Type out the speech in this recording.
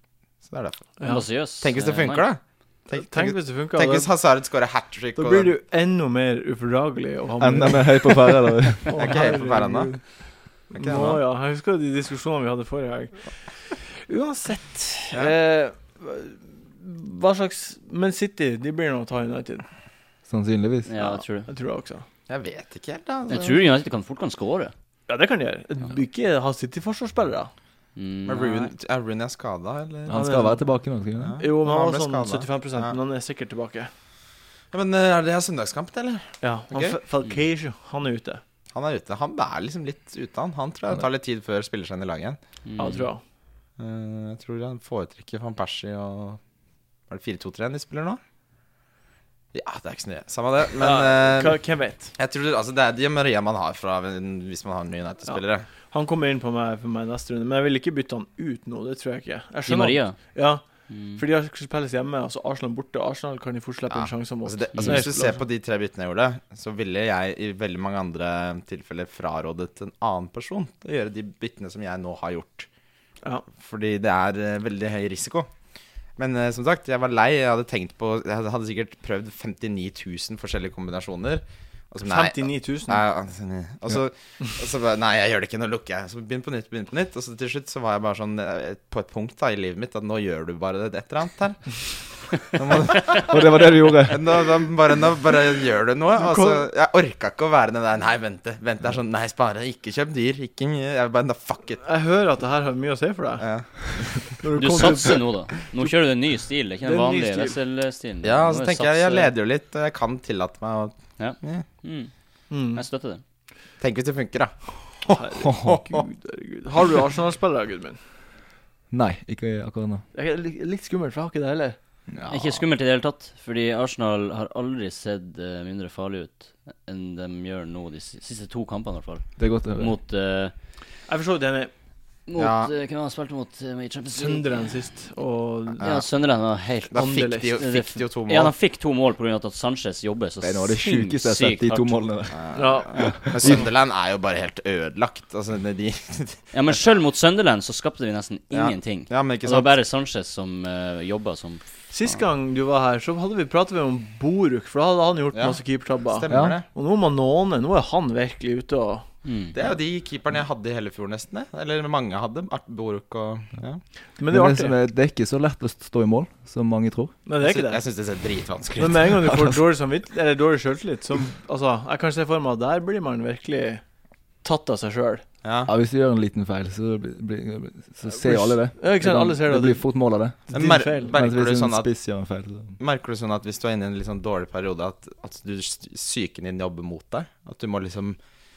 Så det er derfor. Ja. Ambisiøs. Tenk hvis det eh, funker, mann. da. Tenk, Tenk tenk, hvis det funker. tenk hvis Da, Hazard scorer hat trick. da blir du enda mer ufordragelig. å ha med- Enda mer høy på pæra, da. Å, er ikke helt på pæra ennå. herregud. Er ikke det Nå, ennå. ja. Jeg husker de diskusjonene vi hadde forrige helg. Uansett eh, Hva slags Men City de blir nå å ta United. Sannsynligvis. Ja, jeg tror det. Jeg tror det også. Jeg vet ikke helt, da. Jeg tror United kan fort kan score. Ja, det kan de gjøre. Ikke ha City-forsvarsspillere. Mm, Men Rooney- Er Rooney skada, eller? Han skal være tilbake nå, skal han ikke det? Jo, men han var ble sånn skadet. 75 Ja. men han er sikkert tilbake. Ja, men eh, er det søndagskamp, eller? Ja, han Ok. Fa- Falcao, han er ute. Han er ute. Han er liksom litt ute, han. Han tror jeg tar litt tid før spiller seg inn i laget igjen. mm. Ja, tror jeg. Eh, jeg tror han foretrekker van Persie og Er det 4-2-3 de spiller nå? Ja, det er ikke så nøye. Samme det. Men Mm. Ja, eh, hva- Hvem vet? jeg tror altså, det er de Maria man har fra en- hvis man har nye United-spillere. Han kommer inn på meg for meg neste runde, men jeg vil ikke bytte han ut nå. Det tror jeg ikke. Jeg Di skjønner Maria. Ja, Mm. for de har spilles hjemme, altså Arsenal borte. Arsenal kan de fort slippe Ja, en sjanse mot. Altså, det, altså, Nei, hvis du ser på de tre byttene jeg gjorde, så ville jeg i veldig mange andre tilfeller frarådet en annen person til å gjøre de byttene som jeg nå har gjort. Ja. Fordi det er eh, veldig høy risiko. Men eh, som sagt, jeg var lei. Jeg hadde tenkt på Jeg hadde sikkert prøvd 59 000 forskjellige kombinasjoner. Og så, nei, 59 000. Nei, altså, nei. og så, og så bare, nei, jeg gjør det ikke, nå lukker jeg. Så begynn på nytt, begynn på nytt. Og så til slutt så var jeg bare sånn eh, på et punkt da i livet mitt at nå gjør du bare det et eller annet her. Nå må du Og det var det du gjorde. nå, nå, bare, nå bare gjør du noe. Du Altså, kom- jeg orka ikke å være den der Nei, vente. vente det er sånn, Nei, spare. Ikke kjøp dyr. Ikke mye. Jeg bare, da, fuck it. Jeg hører at det her har mye å si for deg. Ja. Når Du kom til- satser nå, da. Nå kjører du en ny stil. Det er Det ikke den er en ny vanlige stil. Wessel-stilen. Ja, Nå og så er tenker jeg jeg satser- leder jo litt, og jeg kan tillate meg å Mm. Mm. Jeg støtter det. Tenk hvis det funker, da. Herregud, herregud. Har du Arsenal-spillere, Gudmund? Nei, ikke akkurat nå. Det er li- litt skummelt, for jeg har ikke det heller. Ja. Ikke skummelt i det hele tatt, fordi Arsenal har aldri sett eh, mindre farlig ut enn de gjør nå, de si- siste to kampene i hvert fall. Det er godt å høre. Mot eh, Jeg forstår det enig. Mot, Ja. eh, Hvem var det han spilte mot eh, i Champions League? Sønderen sist, og Ja, Sønderen var helt Da fikk de, jo, Anderlecht. fikk de jo to mål. Ja, han fikk to mål pga. at Sanchez jobber så Det er noe av det sjukeste jeg har sett, de to målene der. ja. Men Sunderland er jo bare helt ødelagt. Altså, de, Ja, men sjøl mot Sunderland så skapte de nesten Ja. ingenting. ja, men Og ikke det var sant? bare Sanchez som uh, jobba som Sist gang du var her, så hadde vi pratet om Boruk, for da hadde han gjort Ja. masse keepertabber. Stemmer Ja. det. Og nå er Manone, nå er han virkelig ute og mm. Det er jo de keeperne jeg hadde i hele fjor, nesten. det. Eller mange hadde. Art Boruk og ja. Men Men det er det, artig. som er, det er ikke så lett å stå i mål, som mange tror. Men det er Jeg ikke sy- det. Jeg syns det ser dritvanskelig Men ut. med en gang du får dårlig samvittighet, eller dårlig selvtillit, som Altså, jeg kan se for meg at der blir man virkelig tatt av seg sjøl. Ja. Ja, Hvis du gjør en liten feil, så, blir- blir, så ser jo alle det. Ja, ikke sant? Alle ser det. det blir fort mål av det. Det er Men din mer, feil. Mens merker, du hvis en sånn at, spiss gjør en feil, så merker du sånn at hvis du er inne i en litt sånn dårlig periode, at, at du, psyken din jobber mot deg? At du må liksom